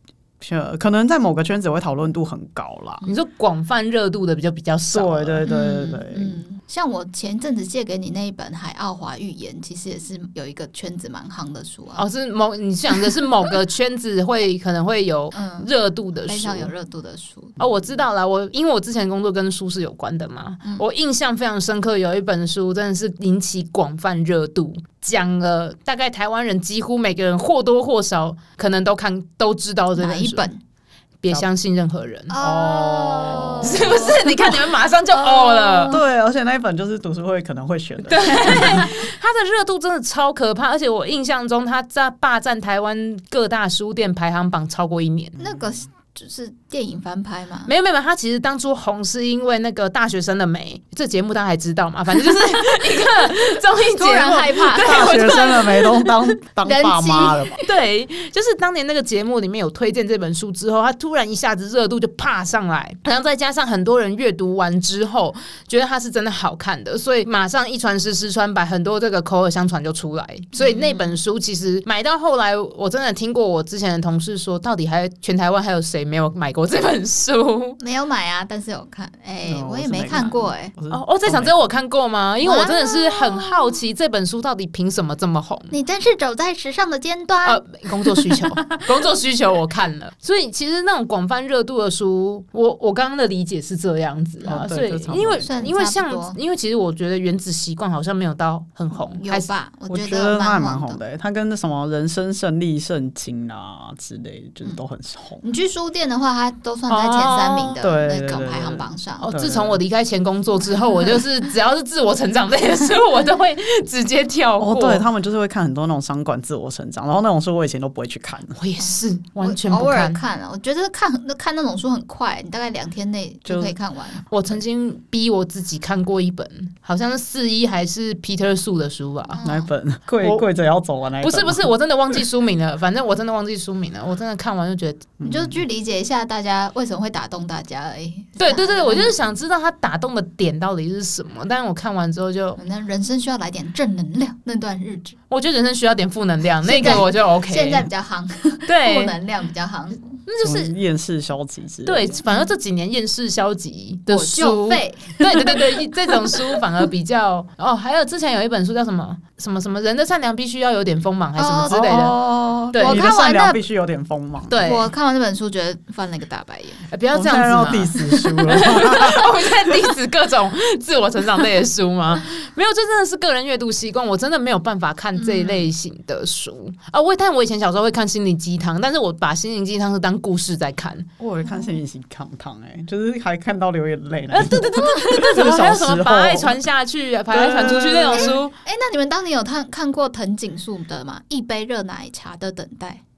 呃可能在某个圈子会讨论度很高啦。你说广泛热度的比较比较少啊，对对对对对，嗯，嗯像我前阵子借给你那一本《海奥华预言》，其实也是有一个圈子蛮夯的书啊。哦，是某你想的是某个圈子会可能会有嗯，热度 的非书。常有热度的书。哦，我知道了。我因为我之前工作跟书是有关的嘛，嗯我印象非常深刻，有一本书真的是引起广泛热度，讲了大概台湾人几乎每个人或多或少可能都看都知道这哪一书本？别相信任何人，哦哦，嗯 是不是？你看你们马上就哦嗯了。对，而且那一本就是读书会可能会选的。对，它的热度真的超可怕，而且我印象中它在霸占台湾各大书店排行榜超过一年。嗯那个是就是电影翻拍嘛？没有没有，没有它其实当初红是因为那个大学生的美这节目，大家还知道嘛？反正 就是一个综艺节突然目，害怕，大学生的梅东当当人爸妻妈了吧？对，就是当年那个节目里面有推荐这本书之后，它突然一下子热度就爬上来，然后再加上很多人阅读完之后觉得它是真的好看的，所以马上一传十，十传百，很多这个口耳相传就出来。所以那本书其实买到后来，我真的听过我之前的同事说，到底还全台湾还有谁没有买过这本书？ 没有买啊，但是有看，哎、嗯我我也是没没看看过、哎，我是哦哦，啊这场都没只有我看过吗？因为我真的是很好奇这本书到底凭什么这么红。你真是走在时尚的尖端。呃，工作需 求，工作需求我看了， 所以其实那种广泛热度的书，我我刚刚的理解是这样子啊，哦对所就差不以多因为算因为差不多像因为其实我觉得《原子习惯》好像没有到很红，有还是吧？我我觉得得他还蛮红红。的欸、他嗯跟那什么人生胜利圣经啊之类，就是都很红。你去书店的话，它都算在前三名的哦对那对个对排行榜上。哦，对自从我离开前工作之后，我 就是只要是自我成长类的书，我都会直接跳过。哦，对他们就是会看很多那种商管自我成长，然后那种书我以前都不会去看，我也是我完全不偶尔看。看啊，我觉得看那看那种书很快，你大概两天内就就啊可以看完。我曾经逼我自己看过一本，好像是四一还是 Peter 树的书吧。嗯哪一本 跪嗯我跪着也要走啊？那一不本是不吗，是，我真的忘记书名了。反正我真的忘记书名了。我真的看完就觉得，你就嗯去理解一下大家为什么会打动大家而已。对对对，我就是想知道他打动的点到底是什么。但是我看完之后就，反正人生需要来点正能量，那段日子我觉得人生需要点负能量，那现在个我就 OK。现在比较夯，负对，能量比较夯，那就什么是厌世消极之类的对，反正这几年厌世消极的我书就，废。对对对对，这种书反而比较哦。还有之前有一本书叫什么什么什么，人的善良必须要有点锋芒，还是什么之类的。哦对我你的看完善良那必须有点锋芒。对，我看完那本书，觉得翻了一个大白眼。哎不要我这们现在样要子嘛。 diss 书 了，我们在 diss 各种自我成长类的书吗？没有，这真的是个人阅读习惯，我真的没有办法看这一类型的书、啊。我但我以前小时候会看心灵鸡汤，但是我把心灵鸡汤是当故事在看。我有看《心理型康汤》哎，就是还看到流眼泪呢。呃对对对， 那什么还有什小时么候把爱传下去、把爱传出去那种书？哎，那你们当年有看看过藤井树的吗？一杯热奶茶的等待，